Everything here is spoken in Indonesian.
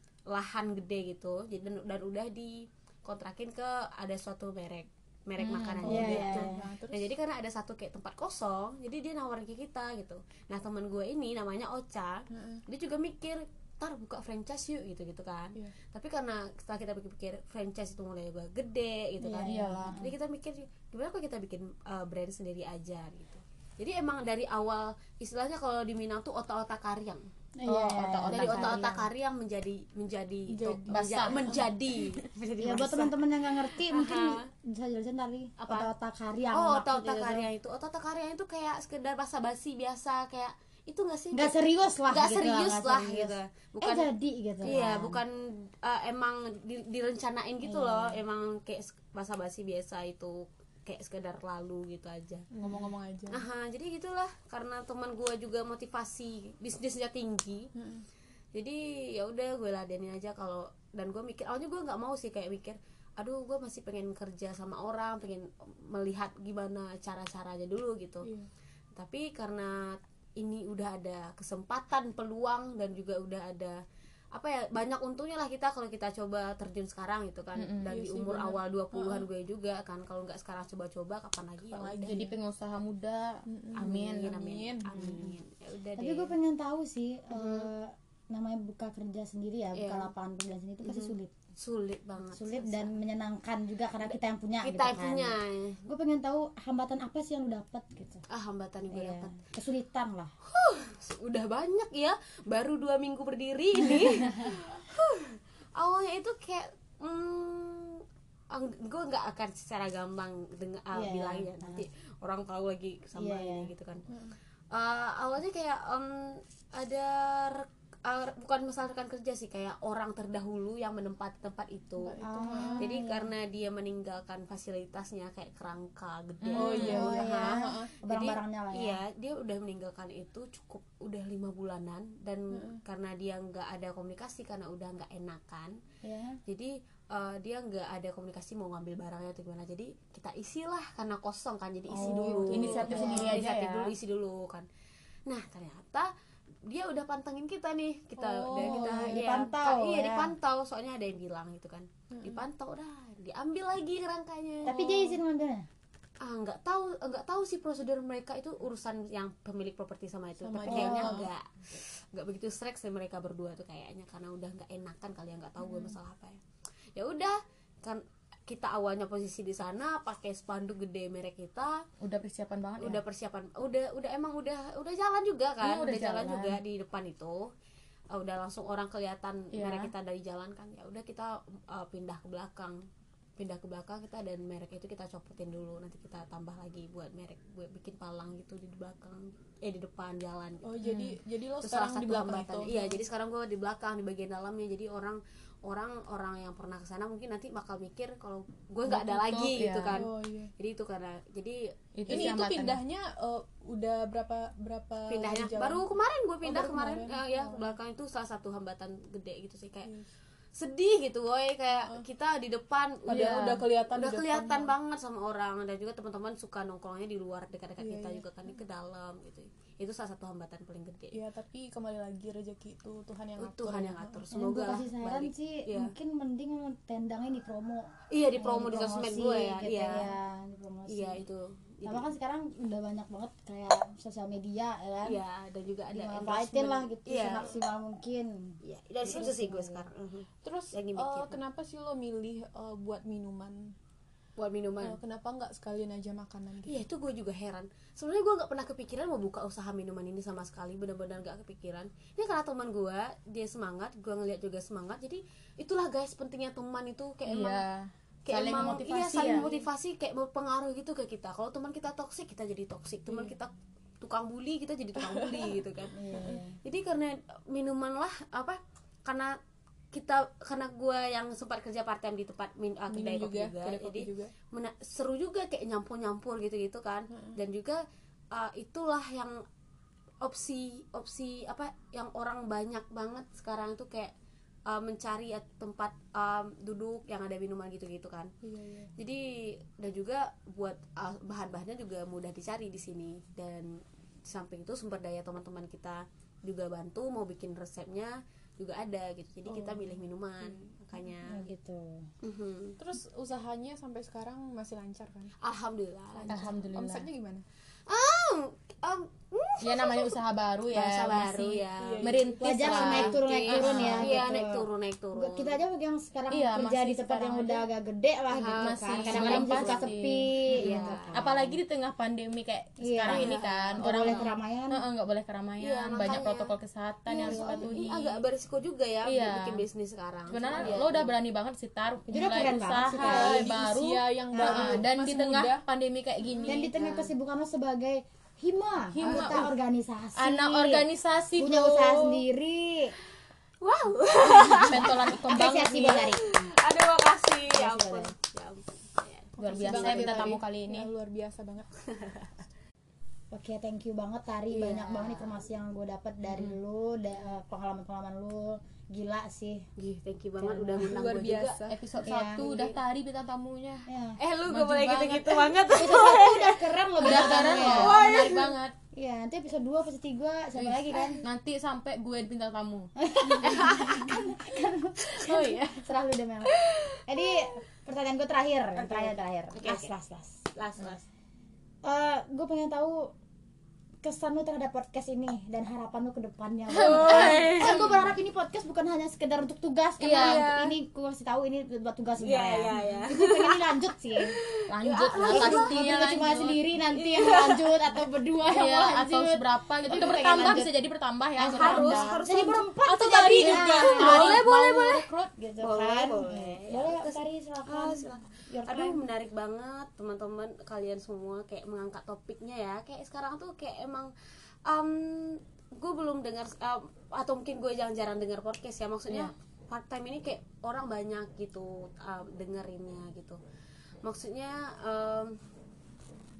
lahan gede gitu jadi dan, dan udah dikontrakin ke ada suatu merek merek makanan iya, gitu. iya, iya. Nah, jadi karena ada satu kayak tempat kosong, jadi dia nawarin ke kita gitu. Nah, teman gue ini namanya Ocha, dia juga mikir ntar buka franchise yuk gitu gitu kan. Iya. Tapi karena setelah kita pikir-pikir franchise itu mulai agak gede Iya, gitu kan. Jadi kita mikir gimana kalau kita bikin uh, brand sendiri aja gitu. Jadi emang dari awal istilahnya kalau di Minang tuh otak-otak karyang. Iya. dari otak-otak karyang menjadi menjadi menja- menjadi menjadi Ya buat basah. teman-teman yang nggak ngerti mungkin bisa jelasin dari Apa? otak-otak karya. Oh, otak-otak karya itu. Otak-otak karya itu kayak sekedar basa-basi biasa kayak itu nggak sih? Nggak serius lah. Nggak gitu, serius nggak lah serius. gitu. Eh Bukan jadi gitu. Iya, kan. bukan eh, emang di- direncanain gitu loh. Emang kayak sek- basa-basi biasa itu kayak sekedar lalu gitu aja. ngomong-ngomong aja Aha, jadi gitulah karena teman gua juga motivasi bisnisnya tinggi. Jadi ya udah gue ladenin aja kalau dan gue mikir awalnya gue nggak mau sih kayak mikir aduh gue masih pengen kerja sama orang pengen melihat gimana cara caranya dulu gitu tapi karena ini udah ada kesempatan peluang dan juga udah ada apa ya banyak untungnya lah kita kalau kita coba terjun sekarang gitu kan dan di umur awal 20-an gue juga kan kalau nggak sekarang coba-coba kapan lagi ya udah. jadi pengusaha muda amin Iya, amin amin, amin. ya udah Tapi deh gue pengen tahu sih eh, namanya buka kerja sendiri ya, buka Iya. lapangan pekerjaan sendiri itu pasti sulit. sulit banget Sulit dan menyenangkan juga karena kita yang punya gitu kita kan. punya Gue pengen tahu hambatan apa sih yang lu dapat gitu. ah hambatan yang gue Iya, dapat kesulitan lah. udah banyak ya baru dua minggu berdiri ini Huh. awalnya itu kayak hmm, gue nggak akan secara gampang dengar ah, Iya. bilang ya nanti orang tahu lagi sama Iya, ini gitu kan Eh, awalnya kayak em, ada rek- ah, bukan masalah rekan kerja sih kayak orang terdahulu yang menempati tempat itu Ah. jadi Hmm. karena dia meninggalkan fasilitasnya kayak kerangka gede Oh, iya, Oh, iya. iya. Heeh. Barang-barangnya lah ya. Iya, dia udah meninggalkan itu cukup udah lima bulanan dan karena dia nggak ada komunikasi karena udah nggak enakan, Iya. jadi eh, dia nggak ada komunikasi mau ngambil barangnya atau gimana. Jadi kita isilah karena kosong kan, jadi isi dulu. Oh, inisiatif sendiri aja Inisiatif ya. dulu, isi dulu kan. Nah ternyata dia udah pantengin kita nih, kita udah kita iya, iya, dipantau Pak, iya ya. dipantau. Soalnya ada yang bilang gitu kan, dipantau dah, diambil lagi kerangkanya Tapi dia izin ngambilnya. ah nggak tahu nggak tahu sih prosedur mereka itu urusan yang pemilik properti sama itu Sama tapi dia. kayaknya nggak nggak begitu strek sih mereka berdua tuh kayaknya karena udah nggak enakan kali ya nggak tahu gue masalah apa ya ya udah kan kita awalnya posisi di sana pakai spanduk gede merek kita udah persiapan banget Iya. ya. udah persiapan udah udah emang udah udah jalan juga kan Iya, udah, udah jalan, jalan. juga di depan itu Ah, udah langsung orang kelihatan Iya. merek kita dari jalan kan ya udah kita ah, pindah ke belakang pindah ke belakang kita dan merek itu kita copotin dulu nanti kita tambah lagi buat merek buat bikin palang gitu di belakang eh di depan jalan gitu. oh jadi jadi lo Itu sekarang di belakang hambatan. itu iya jadi sekarang gue di belakang di bagian dalamnya jadi orang orang orang yang pernah kesana mungkin nanti bakal mikir kalau gue nggak ada Tutup, lagi ya. gitu kan oh iya jadi itu karena jadi itu ini sih itu hambatan. pindahnya eh, udah berapa berapa pindahnya jalan? Iya, baru kemarin gue pindah baru kemarin, kemarin. Eh, ya belakang itu salah satu hambatan gede gitu sih kayak sedih gitu woi kayak kita di depan Padahal udah kelihatan di udah depan kelihatan banget sama orang dan juga teman-teman suka nongkrongnya di luar dekat-dekat kita juga kan ke dalam gitu itu salah satu hambatan paling gede Iya, tapi kembali lagi rezeki itu Tuhan yang Oh, ya, atur. Tuhan yang atur Yang gue semoga lah kasih saran balik. sih mm, Iya. mungkin mending tendangnya di promo. iya di promo di sosmed gue ya gitu iya ya, di promosi. iya itu Jadi, Sama kan sekarang udah banyak banget kayak sosial media ya kan. iya dan juga ada Dimanfaatin lah gitu Iya. semaksimal mungkin. iya dari situ sih gue sekarang Mhm. Terus Yang dibikin. eh, kenapa sih lo milih eh, buat minuman? buat minuman Eh, kenapa nggak sekalian aja makanan gitu? Iya itu gue juga heran. Sebenarnya gue nggak pernah kepikiran mau buka usaha minuman ini sama sekali. Bener-bener nggak kepikiran. Ini karena teman gue dia semangat, gue ngeliat juga semangat. Jadi itulah guys pentingnya teman itu kayak emang iya kayak saling emang memotivasi iya saling ya. motivasi kayak berpengaruh gitu ke kita. Kalau teman kita toksik kita jadi toksik. Teman kita tukang bully kita jadi tukang bully gitu kan. Jadi karena minuman lah apa karena kita karena gue yang sempat kerja part time di tempat min, ah, kedai Minum kopi juga, juga, kedai kopi jadi juga. mena- seru juga kayak nyampur-nyampur gitu-gitu kan dan juga uh, itulah yang opsi opsi apa yang orang banyak banget sekarang tuh kayak eh, mencari at- tempat em, duduk yang ada minuman gitu-gitu kan Iya, jadi dan juga buat ah, bahan-bahannya juga mudah dicari di sini dan di samping itu sumber daya teman-teman kita juga bantu mau bikin resepnya juga ada gitu jadi kita milih minuman makanya gitu Mhm. Terus usahanya sampai sekarang masih lancar kan? alhamdulillah Alhamdulillah. Omsetnya gimana? Em, em, mm, Ya namanya usaha baru ya. Oh, bahasa baru masih ya Merintis Wajar lah, lah. naik turun naik turun ya iya gitu. naik turun naik turun kita aja yang sekarang Iya, kerja masih di tempat yang sekarang udah agak gede lah gitu masih. kan kadang-kadang Sekarang suka pasti. sepi Iya. gitu kan. Apalagi di tengah pandemi kayak Iya. sekarang ini kan Nggak boleh keramaian. Heeh, nggak boleh keramaian. Iya, banyak makanya. protokol kesehatan yang harus dipatuhi. Ini agak berisiko juga ya Iya. bikin bisnis sekarang Sebenarnya Cuma ya, lo udah berani banget sih taruh Itu udah mulai keren banget usaha sih, Kak. Di baru usia yang Heeh, baru dan di masih tengah muda. pandemi kayak gini. dan di tengah kesibukan lo sebagai hima, Hima, anggota uh. organisasi anak organisasi punya bro. usaha sendiri wow pentolan ikom banget apresiasi nih. buat Ari aduh makasih ya ampun ya ampun Ya ampun. luar biasa Banget ya minta ya, tamu Tari. kali ini Ya, luar biasa banget. Oke, thank you banget Tari. Iya. Banyak banget informasi yang gue dapat dari Hmm. lu, da- eh, pengalaman-pengalaman lu. Gila sih. Gih, thank you banget udah ngundang Luar gue juga biasa. episode Iya. satu udah tari bintang tamunya Ya. eh lu gue Maju boleh banget. gitu-gitu banget Episode satu udah keren loh udah bintang keren tamunya. loh menarik banget Iya, nanti episode 2, episode 3 siapa Ih, lagi kan? nanti sampai gue bintang tamu Oh iya. Serah lu deh Mel. Jadi pertanyaan gue terakhir, terakhir terakhir. Last, last, last. last last Eh, gue pengen tahu kesan lu terhadap podcast ini dan harapan lu ke depannya. Kan gue berharap ini podcast bukan hanya sekedar untuk tugas Iya. karena ini gue kasih tahu ini buat tugas Iya, sebenarnya. iya, iya. Gue pengen ini lanjut sih. lanjut Nah, lah Terus gua- pastinya kalau cuma lanjut Iya, sendiri nanti Iya. yang lanjut atau berdua yang Iya, atau lanjut. seberapa gitu Itu udah pengen bertambah lanjut. bisa jadi bertambah ya bisa harus bertambah. harus Iya. jadi berempat atau bisa Tari jadi. juga Nah, boleh boleh boleh rekrut gitu Boleh, kan. boleh. Boleh, Tari silakan. Oh, ya. silakan. Your Aduh time. menarik banget teman-teman kalian semua kayak mengangkat topiknya ya kayak sekarang tuh kayak emang gue belum dengar em, atau mungkin gue jangan jarang dengar podcast ya maksudnya part time ini kayak orang banyak gitu em, dengerinnya gitu maksudnya em,